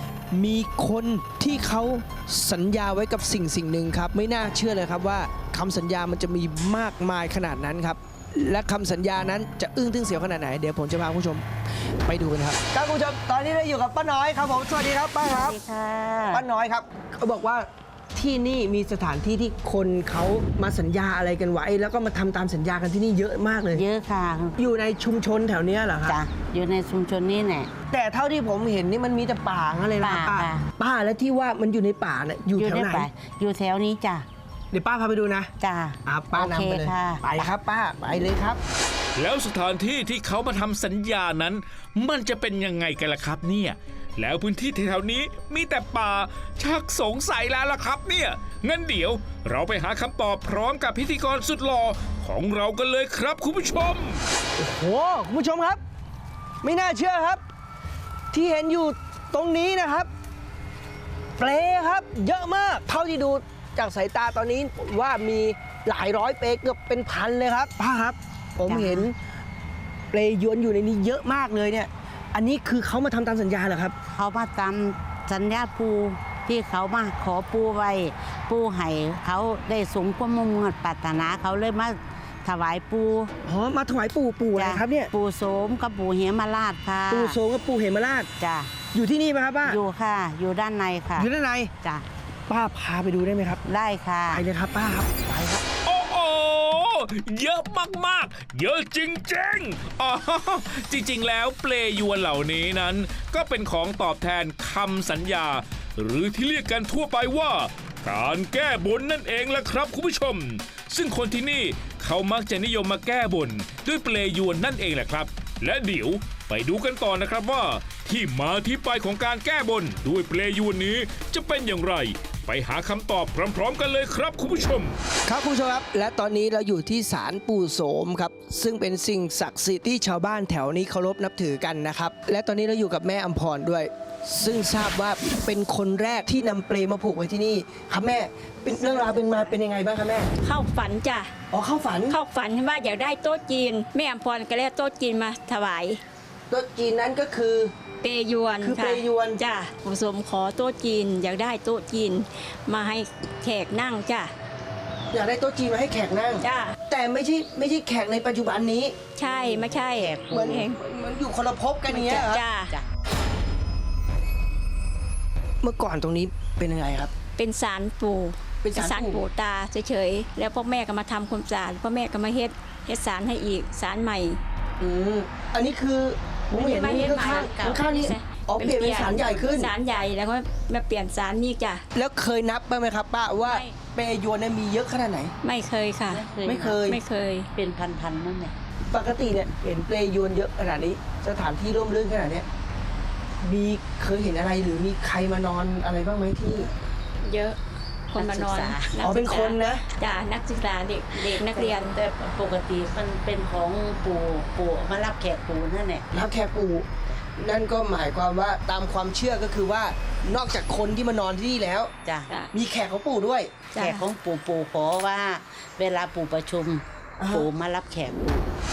มีคนที่เขาสัญญาไว้กับสิ่งสิ่งหนึ่งครับ ไม่น่าเชื่อเลยครับว่าคำสัญญามันจะมีมากมายขนาดนั้นครับ และคำสัญญานั้นจะอึ้งทึ่งเสียวขนาดไหน เดี๋ยวผมจะพาคุณผู้ชมไปดูกันครับครับคุณผู้ชมตอนนี้เราอยู่กับป้าน้อยครับผมสวัสดีครับป้าครับสวัสดีค่ะป้าน้อยครับเขาบอกว่า ที่นี่มีสถานที่ที่คนเขามาสัญญาอะไรกันไว้ แล้วก็มาทำตามสัญญากันที่นี่เยอะมากเลย เยอะค่ะอยู่ในชุมชนแถวเนี้ยเหรอครับจ้ะอยู่ในชุมชนนี้แหละ แต่เท่าที่ผมเห็นนี่มันมีแต่ป่างั้นเลยนะป่าป้าค่ะ ป้าแล้วที่ว่ามันอยู่ในป่าเนี่ยอยู่แถวไหนใป่าอยู่แถวนี้จ้ะเดี๋ยวป้าพาไปดูนะจ้ะอะป้าโอเคนำไปเลยค่ะ ไปครับป้าไปเลยครับ แล้วสถานที่ที่เขามาทำสัญญานั้น มันจะเป็นยังไงกันล่ะครับเนี่ย แล้วพื้นที่แถวๆนี้มีแต่ป่าชักสงสัยแล้วล่ะครับเนี่ยงั้นเดี๋ยวเราไปหาคำตอบพร้อมกับพิธีกรสุดหล่อของเรากันเลยครับคุณผู้ชม โอ้คุณผู้ชมครับ ไม่น่าเชื่อครับ ที่เห็นอยู่ตรงนี้นะครับ เปลครับ เยอะมากเท่าที่ดูจากสายตาตอนนี้ว่ามีหลายร้อยเปลเกือบเป็นพันเลยครับป้าครับ ผมเห็นเปลยวนอยู่ในนี้เยอะมากเลยเนี่ย อันนี้คือเขามาทำตามสัญญาเหรอครับ เขามาตามสัญญาปูที่เขามาขอปูไว้ ปูให้เขาได้สมความมุ่งมั่นปรารถนาเขาเลยมาถวายปูอ๋อมาถวายปู่ปู่อะไรครับเนี่ยปูโสมกับปูเหมราชค่ะปู่โซงกับปู่เหมราชจ้ะอยู่ที่นี่ไหมครับป้าอยู่ค่ะ อยู่ด้านในค่ะ อยู่ด้านในจ้ะป้าพาไปดูได้ไหมครับ ได้ค่ะไปเลยครับป้าครับ เยอะมากๆ เยอะจริงๆอ๋อจริงๆ แล้วเปลยวนเหล่านี้นั้น ก็เป็นของตอบแทนคำสัญญา หรือที่เรียกกันทั่วไปว่า การแก้บนนั่นเองล่ะครับคุณผู้ชม ซึ่งคนที่นี่เขามักจะนิยมมาแก้บนด้วยเปลยวนนั่นเองแหละครับ และเดี๋ยวไปดูกันต่อนะครับว่า ที่มาที่ไปของการแก้บนด้วยเปลยวนนี้จะเป็นอย่างไร ไปหาคำตอบพร้อม ๆ กันเลยครับคุณผู้ชม ครับคุณผู้ชมครับ และตอนนี้เราอยู่ที่ศาลปู่โสมครับ ซึ่งเป็นสิ่งศักดิ์สิทธิ์ที่ชาวบ้านแถวนี้เคารพนับถือกันนะครับ และตอนนี้เราอยู่กับแม่อมพรด้วย ซึ่งทราบว่าเป็นคนแรกที่นำเปลมาผูกไว้ที่นี่ครับแม่เป็นเรื่องราวเป็นมาเป็นยังไงบ้างครับแม่เข้าฝันจ้ะอ๋อเข้าฝันเข้าฝันว่าอยากได้โต๊ะจีน แม่อำพรก็เลยเอาโต๊ะจีนมาถวายโต๊ะจีนนั้นก็คือ เปยวนคือค่ะเปยวนจ้ะผสมขอโต๊ะจีน อยากได้โต๊ะจีน มาให้แขกนั่งจ้ะอยากได้โต๊ะจีนมาให้แขกนั่งจ้ะแต่ไม่ใช่ไม่ใช่แขกในปัจจุบันนี้ ใช่ไม่ใช่เหมือนเองเหมือนอยู่คนละภพกันเนี้ยครับจ้ะจ้ะเมื่อก่อนตรงนี้เป็นยังไงครับ เป็นสารปู่เป็นศาลปู่ปู่ตาเฉยๆแล้วพ่อแม่ก็มาทำความสะอาดพ่อแม่ก็มาเฮ็ดเฮ็ดสารให้อีกสารใหม่อืมอันนี้คือ ผมเห็นไม่ได้นี่มาข้างเฮ็ดๆข้างๆนี่อ๋อเปลี่ยนเป็นสารใหญ่ขึ้น สารใหญ่แล้วก็มาเปลี่ยนสารนี่จ้ะ แล้วเคยนับบ้างไหมครับป้าว่าไม่ เปรยวนเนี่ยมีเยอะขนาดไหน ไม่เคยค่ะ ไม่เคย ไม่เคย เป็นพันๆนั่นแหละปกติเนี่ยเห็นเปรยวนเยอะขนาดนี้ สถานที่ร่มรื่นขนาดเนี้ยมีเคยเห็นอะไรหรือมีใครมานอนอะไรบ้างไหมที่ เยอะ คนมานอนอ๋อเป็นคนนะจ้านักศึกษาเด็กเด็กนักเรียนแต่ปกติมันเป็นของปู่ปู่มารับแขกปู่นั่นแหละรับแขกปู่นั่นก็หมายความว่าตามความเชื่อก็คือว่านอกจากคนที่มานอนที่นี่แล้วจ้ะจ้ะมีแขกของปู่ด้วย แขกของปู่ปู่ขอว่า เวลาปู่ประชุมอ่าปู่มารับแขกปู่